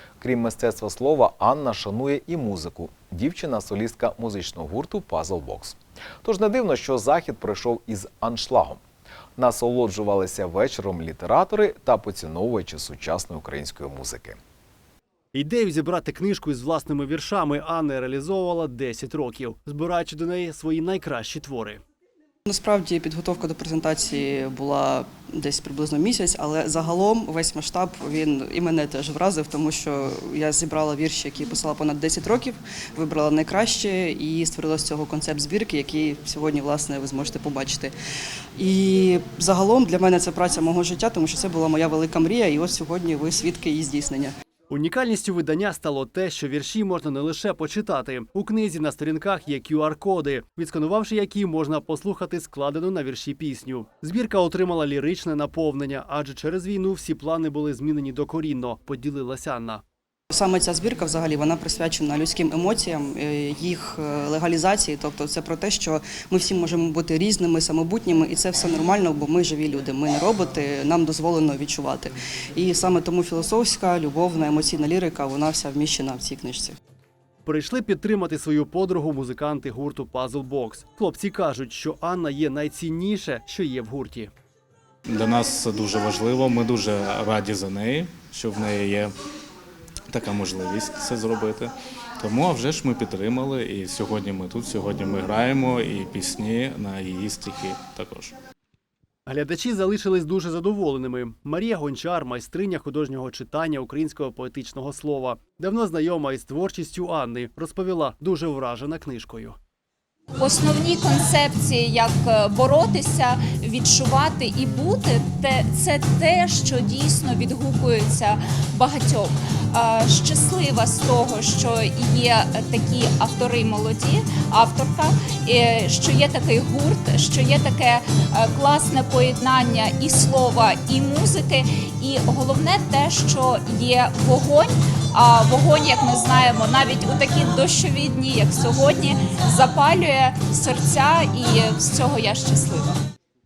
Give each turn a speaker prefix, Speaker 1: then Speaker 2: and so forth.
Speaker 1: Крім мистецтва слова, Анна шанує і музику. Дівчина солістка музичного гурту Puzzle Box. Тож не дивно, що захід пройшов із аншлагом. Насолоджувалися вечором літератори та поціновувачі сучасної української музики.
Speaker 2: Ідею зібрати книжку із власними віршами Анна реалізовувала 10 років, збираючи до неї свої найкращі твори.
Speaker 3: Насправді підготовка до презентації була десь приблизно місяць, але загалом весь масштаб він і мене теж вразив, тому що я зібрала вірші, які писала понад 10 років, вибрала найкраще і створила з цього концепт збірки, який сьогодні власне ви зможете побачити. І загалом для мене це праця мого життя, тому що це була моя велика мрія, і ось сьогодні ви свідки її здійснення.
Speaker 2: Унікальністю видання стало те, що вірші можна не лише почитати. У книзі на сторінках є QR-коди, відсканувавши які можна послухати складену на вірші пісню. Збірка отримала ліричне наповнення, адже через війну всі плани були змінені докорінно, поділилася Анна.
Speaker 3: Саме ця збірка взагалі вона присвячена людським емоціям, е, їх е, легалізації. Тобто, це про те, що ми всі можемо бути різними, самобутніми, і це все нормально, бо ми живі люди. Ми не роботи, нам дозволено відчувати. І саме тому філософська, любовна, емоційна лірика вона вся вміщена в цій книжці.
Speaker 2: Прийшли підтримати свою подругу музиканти гурту Puzzle Box. Хлопці кажуть, що Анна є найцінніше, що є в гурті.
Speaker 4: Для нас це дуже важливо. Ми дуже раді за неї, що в неї є така можливість це зробити. Тому а вже ж ми підтримали, і сьогодні ми тут. Сьогодні ми граємо і пісні на її стихи також.
Speaker 2: Глядачі залишились дуже задоволеними. Марія Гончар, майстриня художнього читання українського поетичного слова, давно знайома із творчістю Анни, розповіла дуже вражена книжкою.
Speaker 5: Основні концепції, як е, боротися, відчувати і бути, це те, що дійсно відгукується багатьом. Щаслива з того, що є такі автори молоді, авторка, що є такий гурт, що є таке е, класне поєднання і слова, і музики. І головне те, що є вогонь. А вогонь, як ми знаємо, навіть у такі дощові дні, як сьогодні, запалює серця, і з цього я щаслива.